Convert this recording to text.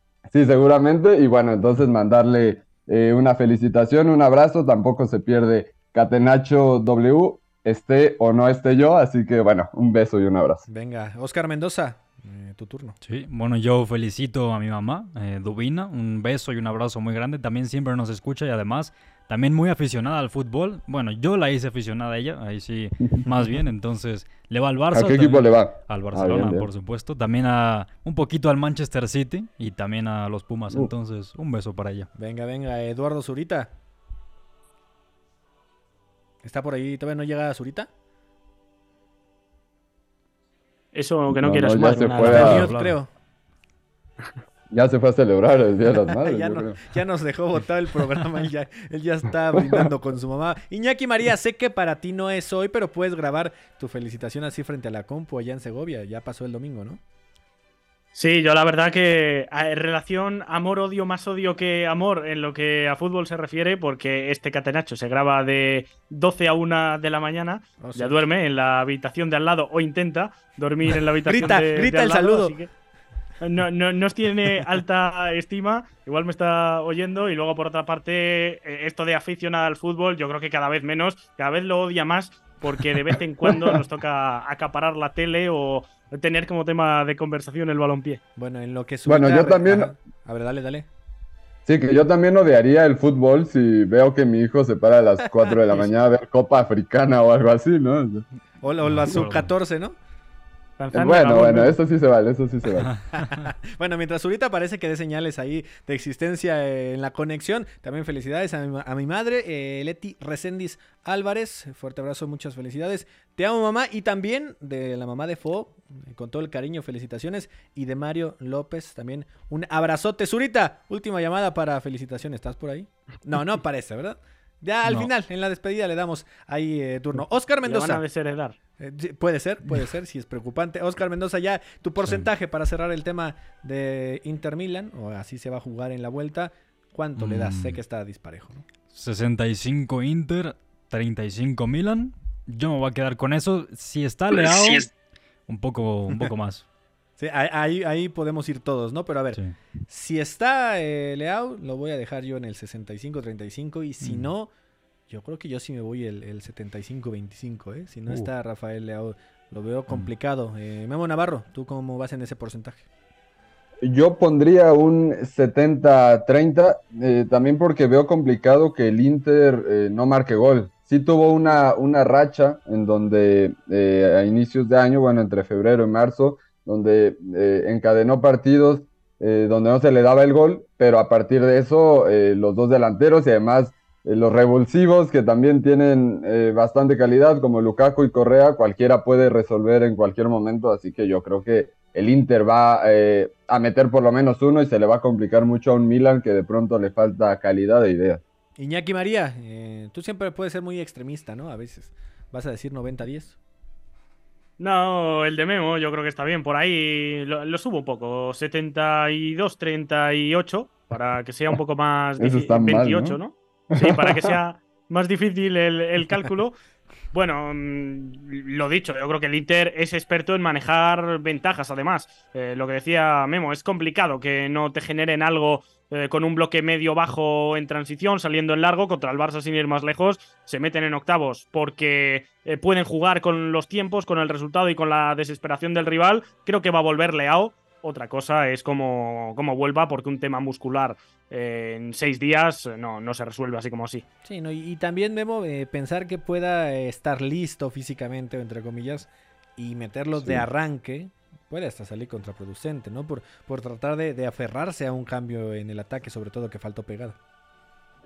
Sí, seguramente. Y bueno, entonces mandarle eh, una felicitación, un abrazo. Tampoco se pierde Catenacho W esté o no esté yo. Así que bueno, un beso y un abrazo. Venga, Oscar Mendoza, eh, tu turno. Sí, bueno, yo felicito a mi mamá, eh, Dubina, un beso y un abrazo muy grande. También siempre nos escucha y además también muy aficionada al fútbol. Bueno, yo la hice aficionada a ella, ahí sí, más bien. Entonces, le va al Barça. ¿A qué equipo le va? Al Barcelona, por supuesto. También a un poquito al Manchester City y también a los Pumas. Uh. Entonces, un beso para ella. Venga, venga, Eduardo Zurita. ¿Está por ahí? ¿Todavía no llega a Zurita? Eso que no, quieras no, ya se fue a... creo. Ya se fue a celebrar el Día de las Madres. ya, no, ya, nos dejó votar el programa. él, ya, él ya está brindando con su mamá. Iñaki María, sé que para ti no es hoy, pero puedes grabar tu felicitación así frente a la compu allá en Segovia. Ya pasó el domingo, ¿no? Sí, yo la verdad que en relación amor-odio más odio que amor en lo que a fútbol se refiere, porque este catenacho se graba de 12 a 1 de la mañana, Oh, sí. ya duerme en la habitación de al lado o intenta dormir en la habitación Grita, de, de grita al el lado, saludo. así que no, no, no os tiene alta estima, igual me está oyendo y luego por otra parte eh, esto de aficionada al fútbol yo creo que cada vez menos, cada vez lo odia más porque de vez en cuando nos toca acaparar la tele o tener como tema de conversación el balompié. Bueno, en lo que Bueno, Zurita- yo también- Ajá. A ver, dale, dale. Sí, que yo también odiaría el fútbol si veo que mi hijo se para a las 4 de la mañana a ver Copa Africana o algo así, ¿no? O, o la sub-14, ¿no? Bueno, bueno, eso sí se vale, eso sí se vale. bueno, mientras ahorita parece que dé señales ahí de existencia eh, en la conexión, también felicidades a mi, a mi madre, eh, Leti Recendis Álvarez. Fuerte abrazo, muchas felicidades. Te amo, mamá. Y también de la mamá de Fo, eh, con todo el cariño, felicitaciones. Y de Mario López, también un abrazote. Zurita, última llamada para felicitaciones. ¿Estás por ahí? No, no parece, ¿verdad? Ya al No. final, en la despedida, le damos ahí eh, turno. Oscar Le van Mendoza. a desheredar. Eh, puede ser, puede ser, si es preocupante. Oscar Mendoza, ya tu porcentaje para cerrar el tema de Inter Milan, o así se va a jugar en la vuelta, ¿cuánto le das? Mm. Sé que está disparejo. ¿no? 65 Inter, 35 Milan. Yo me voy a quedar con eso. Si está Leao, Si es- un poco, un poco más. Sí, ahí, ahí, ahí podemos ir todos, ¿no? Pero a ver, si está eh, Leao, lo voy a dejar yo en el 65-35, y si Mm. no, yo creo que yo sí me voy el, el 75-25, ¿eh? Si no Uh. está Rafael Leao, lo veo complicado. Eh, Memo Navarro, ¿tú cómo vas en ese porcentaje? Yo pondría un 70-30, eh, también porque veo complicado que el Inter eh, no marque gol. Sí tuvo una, una racha en donde eh, a inicios de año, bueno, entre febrero y marzo, donde eh, encadenó partidos eh, donde no se le daba el gol, pero a partir de eso eh, los dos delanteros y además los revulsivos que también tienen eh, bastante calidad, como Lukaku y Correa, cualquiera puede resolver en cualquier momento, así que yo creo que el Inter va eh, a meter por lo menos uno y se le va a complicar mucho a un Milan que de pronto le falta calidad de ideas. Iñaki María, eh, tú siempre puedes ser muy extremista, ¿no? A veces. ¿Vas a decir 90-10? No, el de Memo yo creo que está bien. Por ahí lo, lo subo un poco. 72-38 para que sea un poco más Eso difícil. está mal, 28, ¿no? ¿no? Sí, para que sea más difícil el, el cálculo. Bueno, mm, lo dicho, yo creo que el Inter es experto en manejar ventajas, además. Eh, lo que decía Memo, es complicado que no te generen algo eh, con un bloque medio-bajo en transición, saliendo en largo, contra el Barça sin ir más lejos. Se meten en octavos porque eh, pueden jugar con los tiempos, con el resultado y con la desesperación del rival. Creo que va a volver Leao. Otra cosa es cómo, cómo vuelva, porque un tema muscular eh, en seis días eh, no, no se resuelve así como así. Sí, ¿no? y, y también, Memo, eh, pensar que pueda eh, estar listo físicamente, entre comillas, y meterlo Sí. de arranque, puede hasta salir contraproducente, ¿no? Por, por tratar de, de aferrarse a un cambio en el ataque, sobre todo que faltó pegada.